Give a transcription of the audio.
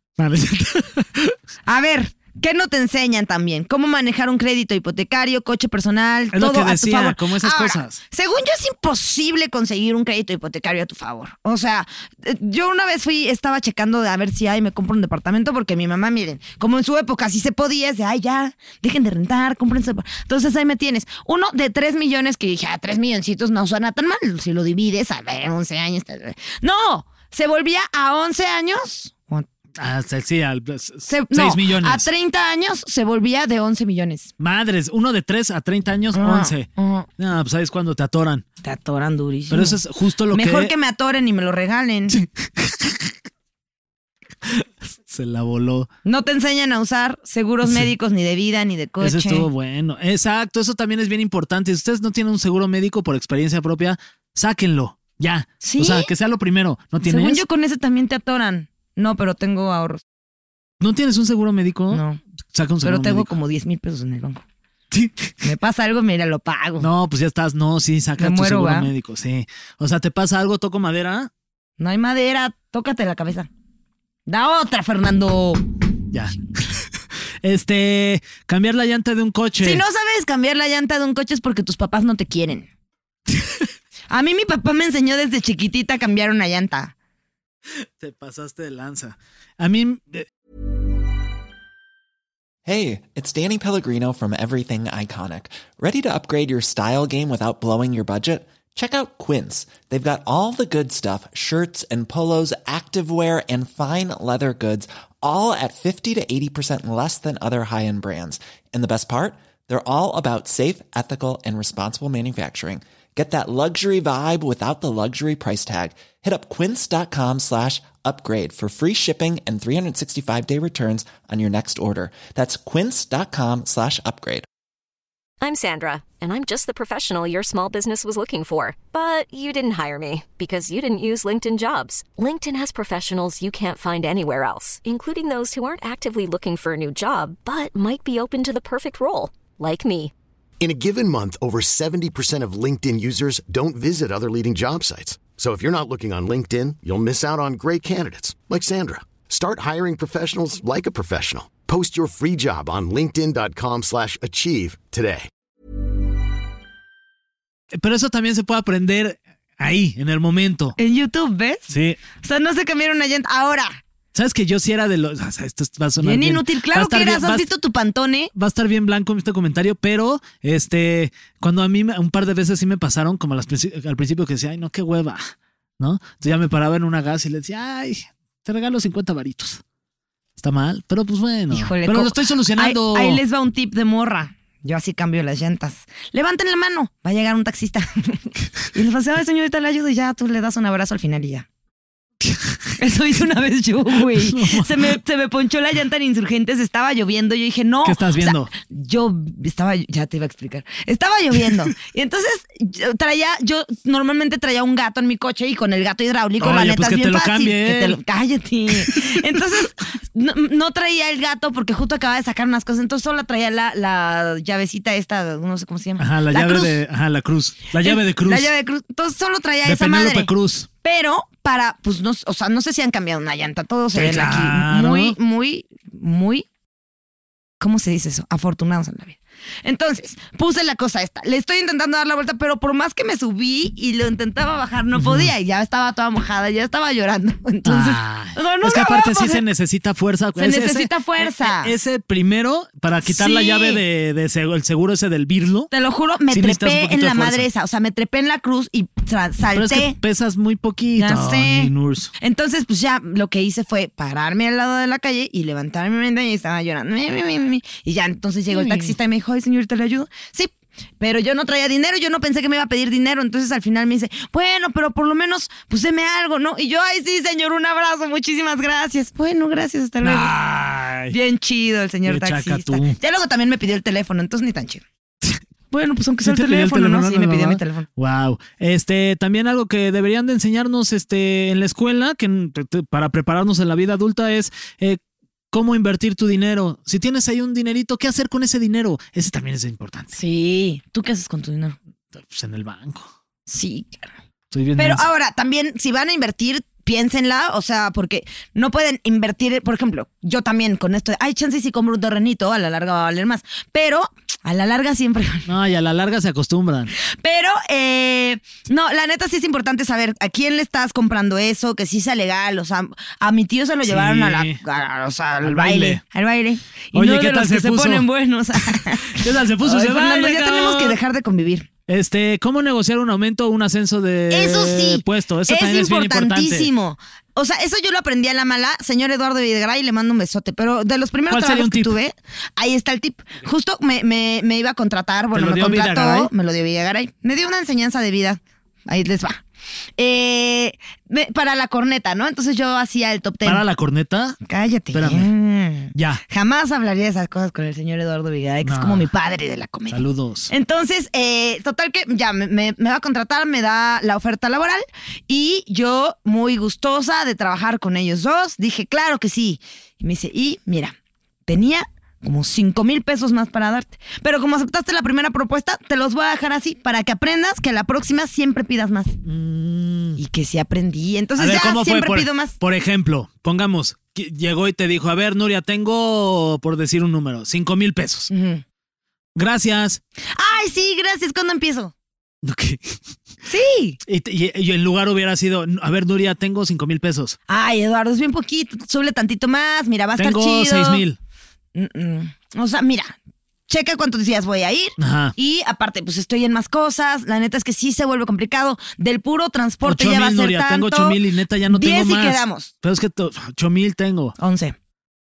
Vale, es cierto. A ver, ¿qué no te enseñan también? ¿Cómo manejar un crédito hipotecario, coche personal, Es todo lo que a tu decía, favor? como esas Ahora, cosas. Según yo es imposible conseguir un crédito hipotecario a tu favor. O sea, eh, yo una vez fui, estaba checando de a ver si ay, me compro un departamento porque mi mamá, miren, como en su época sí se podía, es de ay ya, dejen de rentar, cómprense. Entonces ahí me tienes. Uno de tres millones que dije, ah, tres milloncitos no suena tan mal. Si lo divides, a ver, 11 años. tal vez. No, se volvía a 11 años. o a- Ah, sí, sí, al- se- seis no, millones. A 30 años se volvía de 11 millones. Madres, uno de 3 a 30 años, Ah, 11. ah. No, pues sabes cuándo te atoran. Te atoran durísimo. Pero eso es justo lo Mejor que, que... me atoren y me lo regalen. se la voló. No te enseñan a usar seguros médicos ni de vida ni de coche. Eso estuvo bueno. Exacto, eso también es bien importante. Si ustedes no tienen un seguro médico por experiencia propia, sáquenlo. Ya. ¿Sí? O sea, que sea lo primero. ¿No tienes? Según yo con ese también te atoran. No, pero tengo ahorros. ¿No tienes un seguro médico? No, Saca un pues, seguro pero tengo médico. como 10 mil pesos en el banco. Sí. Me pasa algo, mira, lo pago. No, No, pues ya estás. No, sí, saca Me tu muero, seguro ¿va? médico. Sí. O sea, te pasa algo, toco madera. hay madera, tócate la cabeza. Da otra, Fernando. Ya. este, cambiar la llanta de un coche. Si no sabes cambiar la llanta de un coche es porque tus papás no te quieren. A mí mi papá me enseñó desde chiquitita a cambiar una llanta. Te pasaste de lanza. A mí, eh, Hey, it's Danny Pellegrino from Everything Iconic. Ready to upgrade your style game without blowing your budget? Check out Quince. They've got all the good stuff shirts and polos, activewear, and fine leather goods, all at 50 to 80% less than other high end brands. And the best part? They're all about safe, ethical, and responsible manufacturing. Get that luxury vibe without the luxury price tag. Hit up quince.com slash upgrade for free shipping and 365 day returns on your next order. That's quince.com slash upgrade. I'm Sandra, and I'm just the professional your small business was looking for. But you didn't hire me because you didn't use LinkedIn jobs. LinkedIn has professionals you can't find anywhere else, including those who aren't actively looking for a new job but might be open to the perfect role, like me. In a given month, over 70% of LinkedIn users don't visit other leading job sites. So if you're not looking on LinkedIn, you'll miss out on great candidates like Sandra. Start hiring professionals like a professional. Post your free job on linkedin.com/achieve slash achieve today. pero eso también se puede aprender ahí, en el momento. En YouTube, ¿ves? Sí. O sea, no sé cambiar una llanta. Ahora, ¿Sabes que yo sí era de los. o sea, esto va a sonar. bien, bien- inútil. va a Claro estar que bien- eras, va a- has visto tu pantone. va a estar bien blanco este comentario, pero este, cuando a mí me- un par de veces sí me pasaron, como las princi- al principio que decía, ay, no, qué hueva, ¿no? Entonces ya me paraba en una gas y le decía, ay, te regalo 50 varitos. Está mal, pero pues bueno. Híjole, pero ¿cómo? lo estoy solucionando. Ahí, ahí les va un tip de morra. Yo así cambio las llantas. Levanten la mano, va a llegar un taxista. y les pasaba, señorita, le ayudo y ya tú le das un abrazo al final y ya. Eso hice una vez yo, güey. Se me, se me ponchó la llanta en Insurgentes, estaba lloviendo. Yo dije, no. ¿Qué estás o sea, viendo? yo estaba, ya te iba a explicar. Estaba lloviendo. y entonces yo traía, yo normalmente traía un gato en mi coche y con el gato hidráulico, la Oye, neta pues es que bien te lo fácil. cambie Que te él. lo- cállate. Entonces, no, no traía el gato porque justo acababa de sacar unas cosas. Entonces solo traía la, la llavecita esta, no sé cómo se llama. Ajá, la, llave cruz. Eh, de. Ajá, la cruz. La llave de cruz. La llave de cruz. Entonces solo traía de esa Penélope madre. Cruz. Pero para, pues no, o sea, no sé si han cambiado una llanta, todo se Sí, ven claro. aquí muy, muy, muy, ¿cómo se dice eso? Afortunados en la vida. Entonces, puse la cosa esta. Le estoy intentando dar la vuelta, pero por más que me subí y lo intentaba bajar, no podía. Y ya estaba toda mojada, ya estaba llorando. Entonces, Ah. no, no es que la voy a aparte sí poner. se necesita fuerza. Se necesita fuerza. e- Ese primero, para quitar la Sí. llave de, de seg- el seguro ese del birlo. te lo juro, me Sí necesitas un trepé poquito en de la fuerza. madre esa. O sea, me trepé en la cruz y tra- Pero salté. es que pesas muy poquito. Ya sé. mi Nurs. Entonces, pues ya lo que hice fue pararme al lado de la calle y levantar mi ventana y estaba llorando. Mi, mi, mi, mi. Y ya entonces llegó el taxista y me dijo, ay, señorita, ¿le ayudo? Sí. Pero yo no traía dinero, yo no pensé que me iba a pedir dinero. Entonces al final me dice, bueno, pero por lo menos, pues deme algo, ¿no? Y yo, ay, sí, señor, un abrazo, muchísimas gracias. Bueno, gracias, hasta luego. Ay. Bien chido el señor Qué chaca taxista. tú. Ya luego también me pidió el teléfono, entonces ni tan chido. Bueno, pues aunque Sí sea el te pidió el teléfono, ¿no? teléfono, Sí, me ¿no, pidió mamá? mi teléfono. Wow. Este, también algo que deberían de enseñarnos este, en la escuela, que en- te- te- para prepararnos en la vida adulta, es eh, cómo invertir tu dinero. Si tienes ahí un dinerito, ¿qué hacer con ese dinero? Ese también es importante. Sí. ¿Tú qué haces con tu dinero? Pues en el banco. Sí, claro. Estoy bien Pero ah. menso. ahora, también, si van a invertir, piénsenla, o sea, porque no pueden invertir, por ejemplo, yo también con esto, de, ay, chance si compro un terrenito, a la larga va a valer más, pero a la larga siempre. No, y a la larga se acostumbran. Pero, eh, no, la neta sí es importante saber a quién le estás comprando eso, que sí sea legal, o sea, a mi tío se lo Sí. llevaron a la, a- o sea, al, Al baile, baile. al baile. Y Oye, no ¿qué de tal los se que se puso? ponen buenos. ¿Qué tal se puso? Ay, Se Fernando, vale, ya tenemos cabrón. que dejar de convivir. Este, ¿cómo negociar un aumento o un ascenso de Eso sí. Eh, puesto? Eso también es bien importante. importantísimo. O sea, eso yo lo aprendí a la mala, señor Eduardo Videgaray, le mando un besote. Pero de los primeros ¿Cuál sería trabajos un que tip? tuve, ahí está el tip. Justo me, me- me iba a contratar, bueno, lo me dio contrató, Videgaray? me lo dio Videgaray. Me dio una enseñanza de vida. Ahí les va. Eh, me- para la corneta, ¿no? Entonces yo hacía el top ten. Para la corneta, Cállate. Espérame. ya. Jamás hablaría de esas cosas con el señor Eduardo Videgaray, que es No. como mi padre de la comedia. Saludos. Entonces, eh, total que ya me, me- me va a contratar, me da la oferta laboral y yo muy gustosa de trabajar con ellos dos, dije, claro que sí. Y me dice, y mira, tenía como 5 mil pesos más para darte. Pero como aceptaste la primera propuesta, te los voy a dejar así para que aprendas que a la próxima siempre pidas más. Y que sí aprendí. Entonces Mm. A ver, ya ¿cómo fue? siempre por, pido más. Por ejemplo, pongamos, que llegó y te dijo, a ver, Nuria, tengo, por decir un número, cinco mil pesos. Ujú. Gracias. Ay, sí, gracias. ¿Cuándo empiezo? Ok. Sí. Y, te- y- y el lugar hubiera sido, a ver, Nuria, tengo cinco mil pesos. Ay, Eduardo, es bien poquito. Sube tantito más. Mira, va a estar chido. Tengo seis mil. Mm-mm. O sea, mira, checa cuántos días voy a ir. Ajá. Y aparte, pues estoy en más cosas. La neta es que sí se vuelve complicado. Del puro transporte Ocho ya va a mil, ser Nuria, tanto. tengo ocho mil y neta ya no Diez tengo y más. quedamos. Pero es que to- ocho mil tengo. 11.